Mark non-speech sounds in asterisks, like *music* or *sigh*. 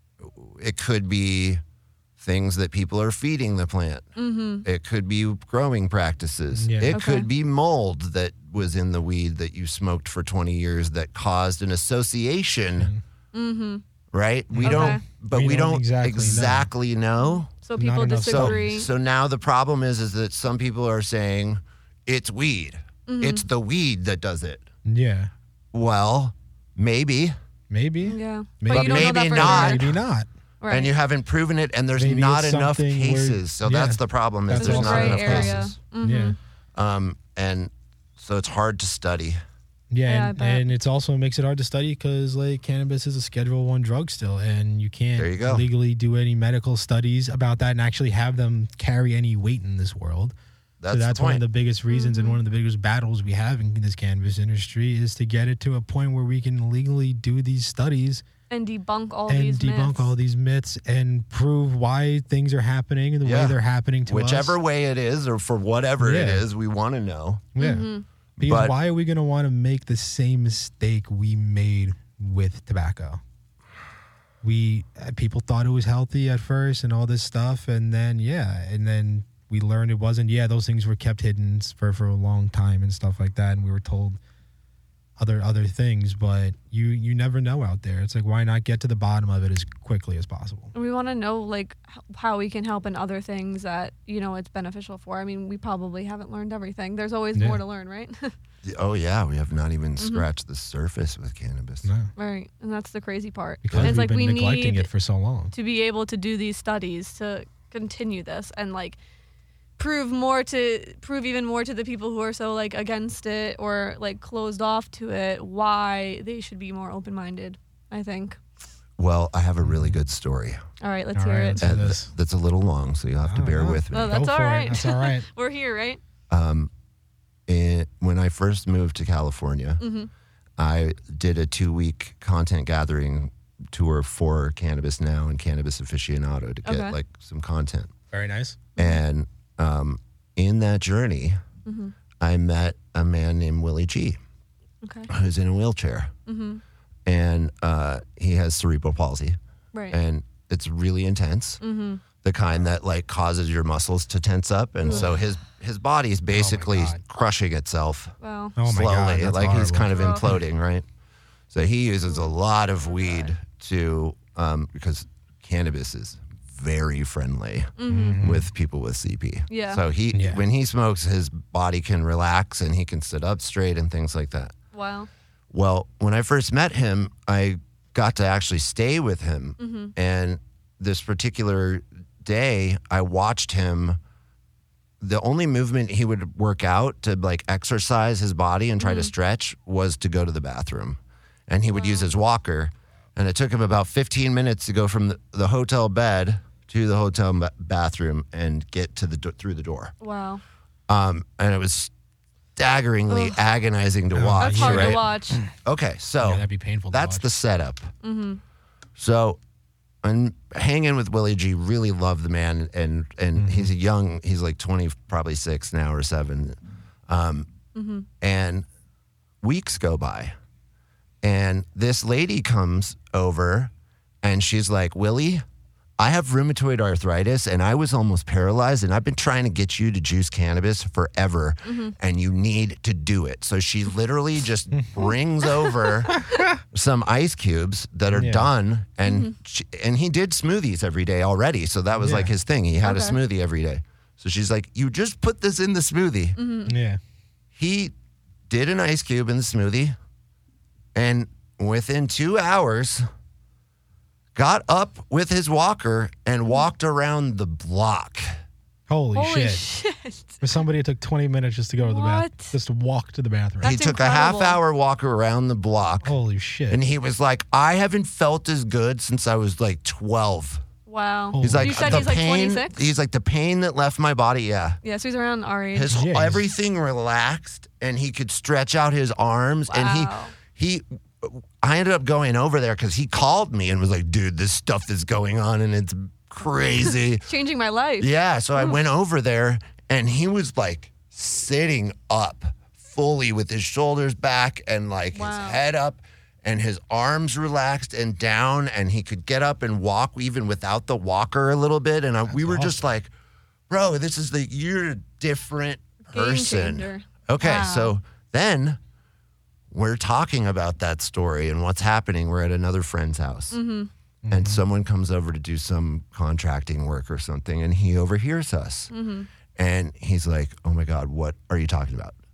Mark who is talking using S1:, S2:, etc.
S1: It could be things that people are feeding the plant. Mm-hmm. It could be growing practices.
S2: Yeah.
S1: It
S3: Okay.
S1: could be mold that was in the weed that you smoked for 20 years that caused an association.
S3: Mm-hmm.
S1: Right? We don't,
S3: Okay.
S1: but we,
S2: We
S1: don't,
S2: don't exactly know.
S1: exactly know.
S3: So
S2: Not
S3: people
S2: enough
S3: disagree.
S1: So now the problem is is that some people are saying it's weed.
S3: Mm-hmm.
S1: It's the weed that does it.
S2: yeah,
S1: Well, maybe.
S2: maybe,
S3: yeah.
S2: Maybe-
S3: but you don't know that
S1: Maybe
S3: for
S1: not.
S3: sure.
S2: maybe not.
S3: Right.
S1: And you haven't proven it and there's
S2: Maybe
S1: not
S2: it's
S1: enough
S2: something where-
S1: cases. so
S2: yeah.
S1: that's the problem is
S2: That's
S1: there's
S2: also
S1: not
S2: a
S1: enough
S2: gray
S3: area. Mm-hmm.
S1: cases.
S2: Yeah,
S1: Um and so it's hard to study.
S2: yeah,
S3: Yeah, I
S2: and,
S3: bet.
S2: and it's also makes it hard to study because like cannabis is a Schedule One drug still, and you can't
S1: There you go.
S2: legally do any medical studies about that and actually have them carry any weight in this world.
S1: That's,
S2: so that's
S1: the point.
S2: one of the biggest reasons and one
S3: Mm-hmm.
S2: of the biggest battles we have in this cannabis industry is to get it to a point where we can legally do these studies
S3: and debunk all
S2: and
S3: these
S2: debunk
S3: myths.
S2: all these myths and prove why things are happening the
S1: Yeah.
S2: way they're happening to
S1: Whichever
S2: us.
S1: way it is or for whatever it
S2: Yeah.
S1: is, we want to know.
S2: Yeah. Because
S1: But-
S2: why are we going to want to make the same mistake we made with tobacco? We uh, people thought it was healthy at first and all this stuff, and then yeah, and then we learned it wasn't. Yeah, those things were kept hidden for for a long time and stuff like that, and we were told other other things. But you you never know out there. It's like why not get to the bottom of it as quickly as possible?
S3: We want to know like h- how we can help in other things that you know it's beneficial for. I mean, we probably haven't learned everything. There's always
S2: Yeah.
S3: more to learn, right? *laughs*
S1: Oh yeah, we have
S3: Mm-hmm.
S1: not even scratched the surface with cannabis.
S2: No,
S3: right, and that's the crazy part.
S2: because
S3: it's
S2: we've
S3: like
S2: been
S3: we
S2: neglecting
S3: need
S2: it for so long.
S3: to be able to do these studies to continue this and like prove more to prove even more to the people who are so like against it or like closed off to it why they should be more open-minded. I think.
S1: Well, I have a really good story.
S3: All right, let's
S2: All
S3: hear
S2: right,
S3: it.
S2: let's-
S1: And
S2: this.
S1: that's a little long, so you'll have to
S2: Oh,
S1: bear
S2: no.
S1: with me.
S3: Oh, that's
S2: Go
S3: all
S2: for it.
S3: right.
S2: That's all right.
S3: We're here, right?
S1: um, it, when I first moved to California,
S3: Mm-hmm.
S1: I did a two week content gathering tour for Cannabis Now and Cannabis Aficionado to get
S3: Okay. Mm-hmm.
S1: like some content.
S2: *laughs* Very nice.
S1: And um, in that journey,
S3: Mm-hmm.
S1: I met a man named Willie G,
S3: Okay.
S1: who's in a wheelchair.
S3: Mm-hmm.
S1: And uh, he has cerebral palsy
S3: Right. Mm-hmm.
S1: and it's really intense. The kind that like causes your muscles to tense up, and so his his body's basically
S2: God.
S1: crushing itself
S3: well,
S2: Oh my
S1: slowly.
S2: god, that's
S1: like he's
S2: horrible.
S1: kind of
S3: Oh.
S1: imploding, right? So he uses a lot of weed to um, because cannabis is very friendly with people with CP.
S3: Yeah.
S1: So he
S2: Yeah.
S1: when he smokes, his body can relax and he can sit up straight and things like that.
S3: well.
S1: Well, when I first met him, I got to actually stay with him.
S3: Mm-hmm.
S1: And this particular day, I watched him. The only movement he would work out to like exercise his body and try
S3: Mm-hmm.
S1: to stretch was to go to the bathroom. And he would use his walker. And it took him about 15 minutes to go from the, the hotel bed to the hotel ba- bathroom and get to the do- through the door.
S3: Wow.
S1: Um, and it was staggeringly
S3: Ugh.
S1: agonizing to watch.
S3: That's hard
S1: right?
S3: to watch.
S1: Okay, so
S2: Yeah, that'd be painful. to
S1: that's
S2: watch.
S1: the setup. So and hanging with Willie G. Really love the man, and and he's a young. He's like twenty, probably six now or seven. Um, And weeks go by, and this lady comes over, and she's like, Willie. I have rheumatoid arthritis and I was almost paralyzed and I've been trying to get you to juice cannabis forever and you need to do it. So she literally just brings over some ice cubes that are
S2: Yeah.
S1: done and
S3: Mm-hmm.
S1: she, and he did smoothies every day already so that was like his thing he had a
S3: Okay.
S1: smoothie every day so she's like you just put this in the smoothie
S3: Mm-hmm.
S2: Mm-hmm. Yeah.
S1: he did an ice cube in the smoothie and within 2 hours got up with his walker
S3: Mm-hmm.
S1: and walked around the block
S2: Holy,
S3: Holy
S2: shit.
S3: *laughs* shit.
S2: For somebody, it took 20 minutes just to go to the
S3: What?
S2: bathroom, just to walk to the bathroom.
S3: That's
S1: he took a half
S3: incredible.
S1: hour walk around the block
S2: Holy shit.
S1: and he was like i haven't felt as good since i was like 12
S3: Wow.
S2: He's
S1: He's like
S3: you said
S1: the
S3: he's like
S1: pain.
S3: 26?
S1: he's like the pain that left my body. Yeah,
S3: yeah, so he's around our age.
S1: his
S2: Jeez.
S1: everything relaxed, and he could stretch out his arms, and
S3: Wow.
S1: he he. I ended up going over there because he called me and was like, "Dude, this stuff is going on, and it's crazy."
S3: Changing my life.
S1: yeah, so I went over there, and he was like sitting up fully with his shoulders back and like
S3: Wow.
S1: his head up. And his arms relaxed and down, and he could get up and walk even without the walker a little bit. And I, we were just like, bro, this is the you're a different
S3: Game
S1: person.
S3: changer.
S1: Okay,
S3: Wow.
S1: so then we're talking about that story and what's happening. We're at another friend's house, and someone comes over to do some contracting work or something, and he overhears us, and he's like, "Oh my god, what are you talking about?"